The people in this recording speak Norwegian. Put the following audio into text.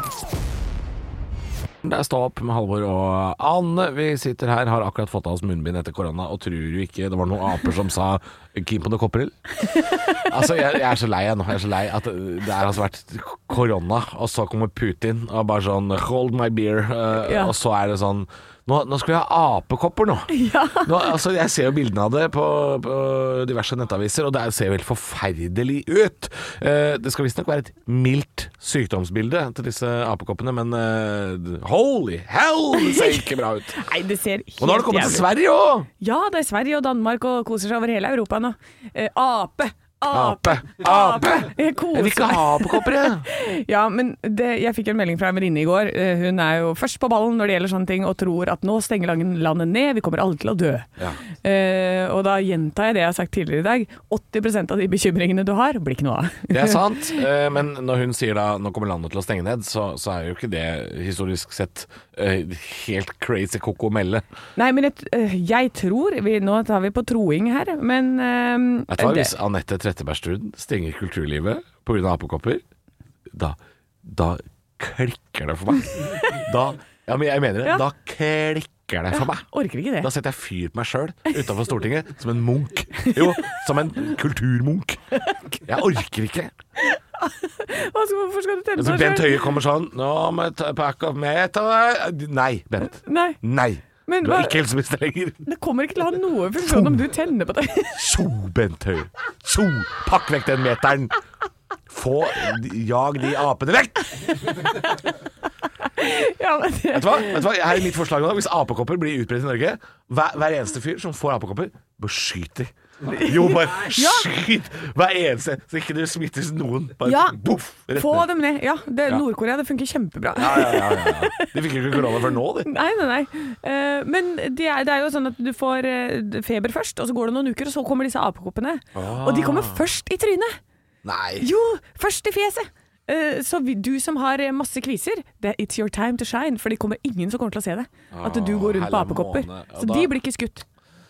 Det er Stå opp med Halvor og Anne. Vi sitter her, har akkurat fått av oss munnbind etter korona, og tror jo ikke det var noen aper som sa 'keen på noe kopperøl'? Altså, jeg, jeg er så lei jeg nå. Jeg er så lei at det har altså vært korona, og så kommer Putin og bare sånn 'hold my beer', eh, Ja. og så er det sånn nå, nå skal vi ha apekopper nå. nå altså, jeg ser jo bildene av det på, på diverse nettaviser, og det ser jo helt forferdelig ut. Eh, det skal visstnok være et mildt sykdomsbilde til disse apekoppene, men eh, holy hell, det ser ikke bra ut. Nei, det ser helt Og nå har det kommet jævlig ut. til Sverige òg! Ja, det er Sverige og Danmark og koser seg over hele Europa nå. Eh, ape! Ape! Ape! Ape! Jeg Jeg koser vil ikke meg. ha apekopper, jeg. Ja, men det, jeg fikk en melding fra en venninne i går. Eh, Hun er jo først på ballen når det gjelder sånne ting, og tror at nå stenger langen- landet ned, vi kommer alle til å dø. Ja. Eh, og da gjentar jeg det jeg har sagt tidligere i dag. 80 av de bekymringene du har, blir ikke noe av. Det er sant, eh, men når hun sier da 'nå kommer landet til å stenge ned', så, så er jo ikke det historisk sett eh, helt crazy koko melle. Nei, men jeg, t- eh, jeg tror vi, Nå tar vi på troing her, men eh, Vet du hva, det- Hvis Anette Trettebergstuen stenger kulturlivet pga. apekopper, da, da klikker det for meg. Da, ja, men jeg mener det. Ja. Da klikker det for meg. Orker ikke det. Da setter jeg fyr på meg sjøl utafor Stortinget som en munk. Jo, som en kulturmunk. Jeg orker ikke. Hva skal- Hvorfor skal du telle på Altså, deg Bent selv? Høie kommer sånn Nå må jeg ta pakke opp med et av deg». Nei, Bent. Nei, Nei. Men du er hva- ikke helseminister lenger. det kommer ikke til å ha noe funksjon om du tenner på det. Tjo, Bent Høie. Tjo! Pakk vekk den meteren. Få Jag de apene vekk! Ja, men det, Vet du hva? Vet du hva? Her er mitt forslag nå. Hvis apekopper blir utbredt i Norge, hver, hver eneste fyr som får apekopper, bør skyte. Jo, bare skyt hver eneste, så ikke det smittes noen. Bare Ja. boff! rett Få ned. dem ned. Ja, det, Nord-Korea, det funker kjempebra. Ja, ja, ja, ja, ja. De fikk jo ikke korona før nå, de. Nei, nei, nei. Eh, men det er, det er jo sånn at du får eh, feber først, og så går det noen uker, og så kommer disse apekoppene. Ah. Og de kommer først i trynet! Nei. Jo, først i fjeset! Eh, så vi, du som har eh, masse kviser, det, it's your time to shine, for det kommer ingen som kommer til å se det. At du går rundt på Ah, hella apekopper. måne. Ja, Så da- de blir ikke skutt.